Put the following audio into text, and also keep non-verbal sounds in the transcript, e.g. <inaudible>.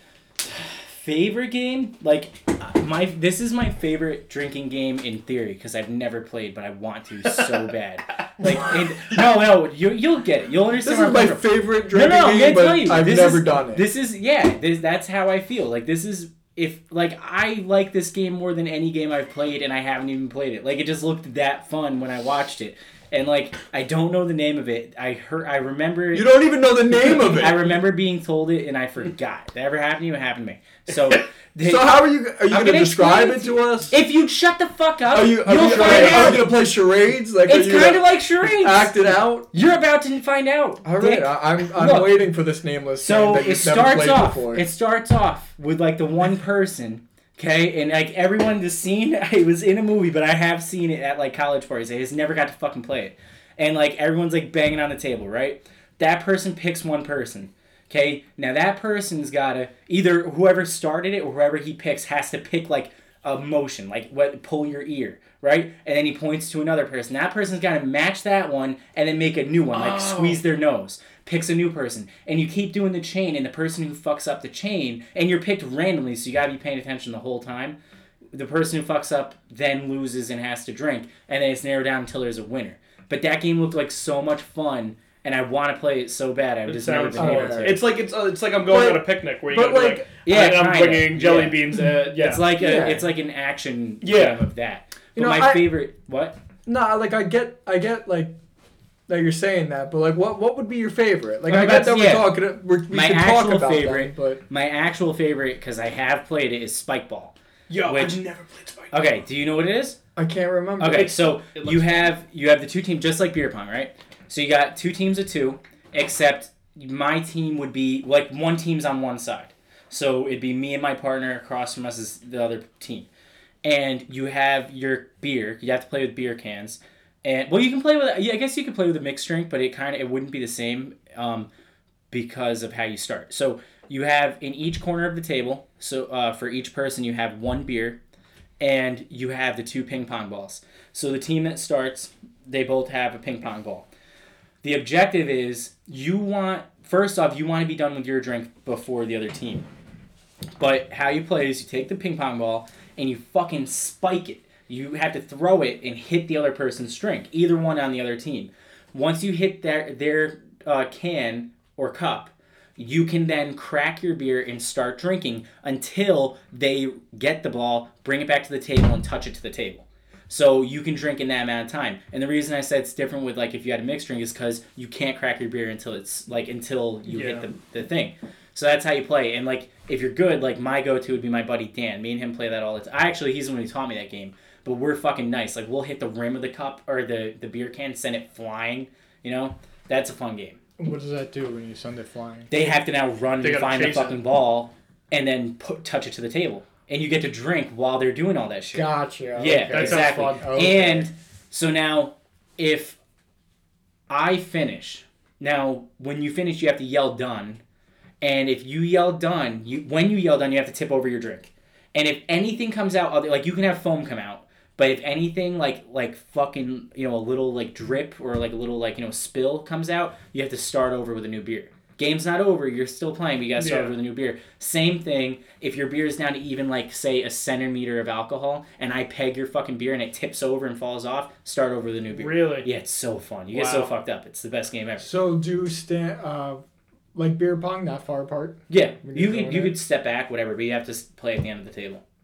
favorite game like my this is my favorite drinking game in theory because i've never played but i want to so <laughs> bad like and, no no you, you'll get it you'll This understand where is my I'm coming from. favorite drinking no no i'm game, gonna tell but you I've this never is, done it. this is yeah this, that's how i feel like this is if like i like this game more than any game i've played and i haven't even played it like it just looked that fun when i watched it and like i don't know the name of it i heard i remember you don't even know the name of it. I remember being told it and I forgot. That ever happened to you? It happened to me. <laughs> So, so how are you? Are you I'm going to gonna describe explain it to us? if you'd shut the fuck up, Are you? Are you'll you, find are, out. you going to play charades? Like it's are you kind of gonna like charades. act it out? You're about to find out. All dick. right, I, I'm I'm Look. waiting for this nameless So game that it you've never starts played off. before. It starts off with like the one person, okay, and like everyone. The scene. <laughs> It was in a movie, but I have seen it at like college parties. I just never got to fucking play it, and like everyone's like banging on the table, right? That person picks one person. Okay, now that person's gotta either whoever started it or whoever he picks has to pick like a motion, like what pull your ear, right? And then he points to another person. That person's gotta match that one and then make a new one, like squeeze their nose. Picks a new person, and you keep doing the chain, and the person who fucks up the chain, and you're picked randomly, so you gotta be paying attention the whole time. The person who fucks up then loses and has to drink, and then it's narrowed down until there's a winner. But that game looked like so much fun, and I want to play it so bad. I've It just never sounds been fun. able to. It's like it's uh, it's like I'm going But- on a picnic where you but go like, like- Yeah, I'm kinda, bringing jelly yeah. beans. Uh, yeah, It's like a, Yeah. it's like an action Yeah. game of that. But You know, my I- favorite what? Nah, like I get, I get like that you're saying that, but like, what what would be your favorite? Like, I'm I about get that to- we're yeah. talking, we're, we Uh, My can talk actual about favorite. favorite, but My actual favorite because I have played it is Spike Ball. yo, Which- I've never played Spike. Okay, do you know what it is? I can't remember. Okay, so it you looks- have you have the two teams just like beer pong, right? So you got two teams of two, except my team would be like one team's on one side. So it'd be me and my partner across from us is the other team. And you have your beer. You have to play with beer cans. And well, you can play with yeah, I guess you could play with a mixed drink, but it kind of it wouldn't be the same um, because of how you start. So you have in each corner of the table. So uh, for each person, you have one beer and you have the two ping pong balls. So the team that starts, they both have a ping pong ball. The objective is you want first off you want to be done with your drink before the other team. But how you play is you take the ping pong ball and you fucking spike it. You have to throw it and hit the other person's drink, either one on the other team. Once you hit their their uh, can or cup, you can then crack your beer and start drinking until they get the ball, bring it back to the table, and touch it to the table. So you can drink in that amount of time. And the reason I said it's different with like if you had a mixed drink is because you can't crack your beer until it's like until you Yeah. hit the, the thing. So that's how you play. And like if you're good, like my go to would be my buddy Dan. Me and him play that all the time. I actually he's the one who taught me that game. But we're fucking nice. Like we'll hit the rim of the cup or the, the beer can, send it flying, you know? That's a fun game What does that do when you send it flying? they have to now run They and gotta find the chase it. fucking ball and then put, touch it to the table. And you get to drink while they're doing all that shit. Gotcha. Yeah, That sounds exactly. fun. Oh, Okay. And so now, if I finish, now when you finish, you have to yell done. And if you yell done, you when you yell done, you have to tip over your drink. And if anything comes out, other like you can have foam come out, but if anything like like fucking you know a little like drip or like a little like you know spill comes out, you have to start over with a new beer. Game's not over. You're still playing. But you got to start Yeah. over with a new beer. Same thing. If your beer is down to even like say a centimeter of alcohol, and I peg your fucking beer and it tips over and falls off, start over with a new beer. Really? Yeah, it's so fun. You get so Wow. fucked up. It's the best game ever. So do stand, uh, like beer pong, not far apart. Yeah, When you you're could throwing you it. could step back, whatever, but you have to s- play at the end of the table.